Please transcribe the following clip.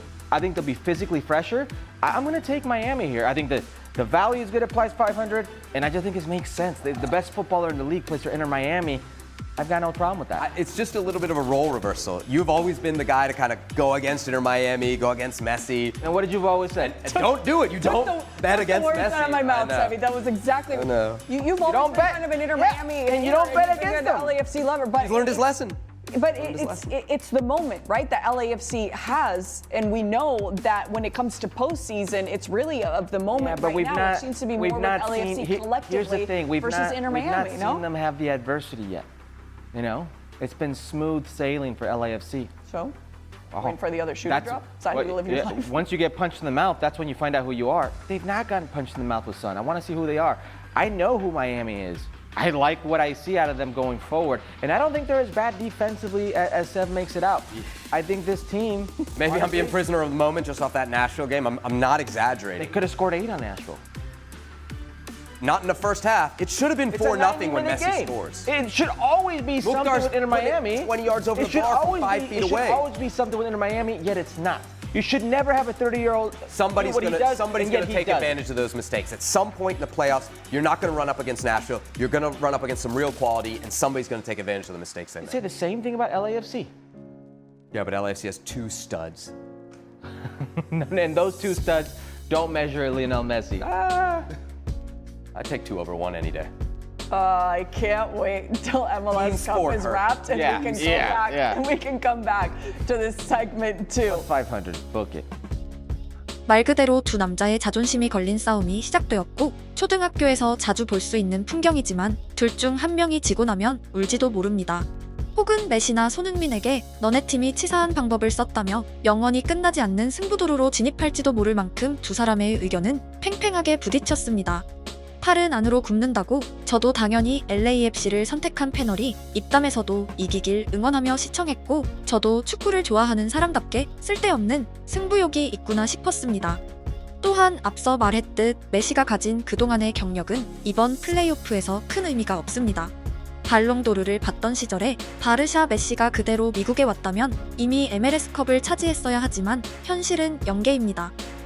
I think they'll be physically fresher. I, I'm going to take Miami here. I think that the value is good at plus 500, and I just think it makes sense. The, the best footballer in the league plays for Inter Miami. I've got no problem with that. It's just a little bit of a role reversal. You've always been the guy to kind of go against Inter Miami, go against Messi. and what did you always say? And don't do it. You don't the- bet against the words Messi. out of my mouth. Sevi. That was exactly. I know. You, you've always don't been bet. kind of an Inter Yeah, Miami, and you don't bet against them. LAFC lover, but He's learned his lesson. But it, it's it, it's the moment, right? That LAFC has, and we know that when it comes to postseason, it's really of the moment Yeah, but right we've now. not. it seems to be we've more not with LAFC seen, he- collectively Here's the thing: we've versus not, Inter we've Miami. not no, seen them have the adversity yet. You know, it's been smooth sailing for LAFC. so oh. Waiting for the other shoe to drop. Is that how you live your yeah, life? Once you get punched in the mouth, that's when you find out who you are. They've not gotten punched in the mouth with Sun. I want to see who they are. I know who Miami is. I like what I see out of them going forward, and I don't think they're as bad defensively as, as Sev makes it out. I think this team. Maybe I'm being prisoner of the moment just off that Nashville game. I'm, I'm not exaggerating. They could have scored eight on Nashville. Not in the first half. It should have been It's 4 nothing when Messi game. scores. It should always be something Mukhtar's with Inter Miami. 20 yards over it the bar five be, feet it away. should always be something with Inter Miami, yet it's not. You should never have a 30-year-old. Somebody's do gonna somebody's gonna take advantage of those mistakes. At some point in the playoffs, you're not gonna run up against Nashville. You're gonna run up against some real quality, and somebody's gonna take advantage of the mistakes they make. Say make. the same thing about LAFC. Yeah, but LAFC has two studs. and those two studs don't measure Lionel Messi. Ah, I take two over one any day. Uh, I can't wait until Team MLS Cup sport, is Herb. wrapped and Yeah, we can go yeah, back yeah. and we can come back to this segment too. 500, book it. 말 그대로 두 남자의 자존심이 걸린 싸움이 시작되었고 초등학교에서 자주 볼 수 있는 풍경이지만 둘 중 한 명이 지고 나면 울지도 모릅니다. 혹은 메시나 손흥민에게 너네 팀이 치사한 방법을 썼다며 영원히 끝나지 않는 승부도루로 진입할지도 모를 만큼 두 사람의 의견은 팽팽하게 부딪혔습니다. 팔은 안으로 굽는다고 저도 당연히 LAFC를 선택한 패널이 입담에서도 이기길 응원하며 시청했고 저도 축구를 좋아하는 사람답게 쓸데없는 승부욕이 있구나 싶었습니다. 또한 앞서 말했듯 메시가 가진 그동안의 경력은 이번 플레이오프에서 큰 의미가 없습니다. 발롱도르를 받던 시절에 바르샤 메시가 그대로 미국에 왔다면 이미 MLS컵을 차지했어야 하지만 현실은 연계입니다.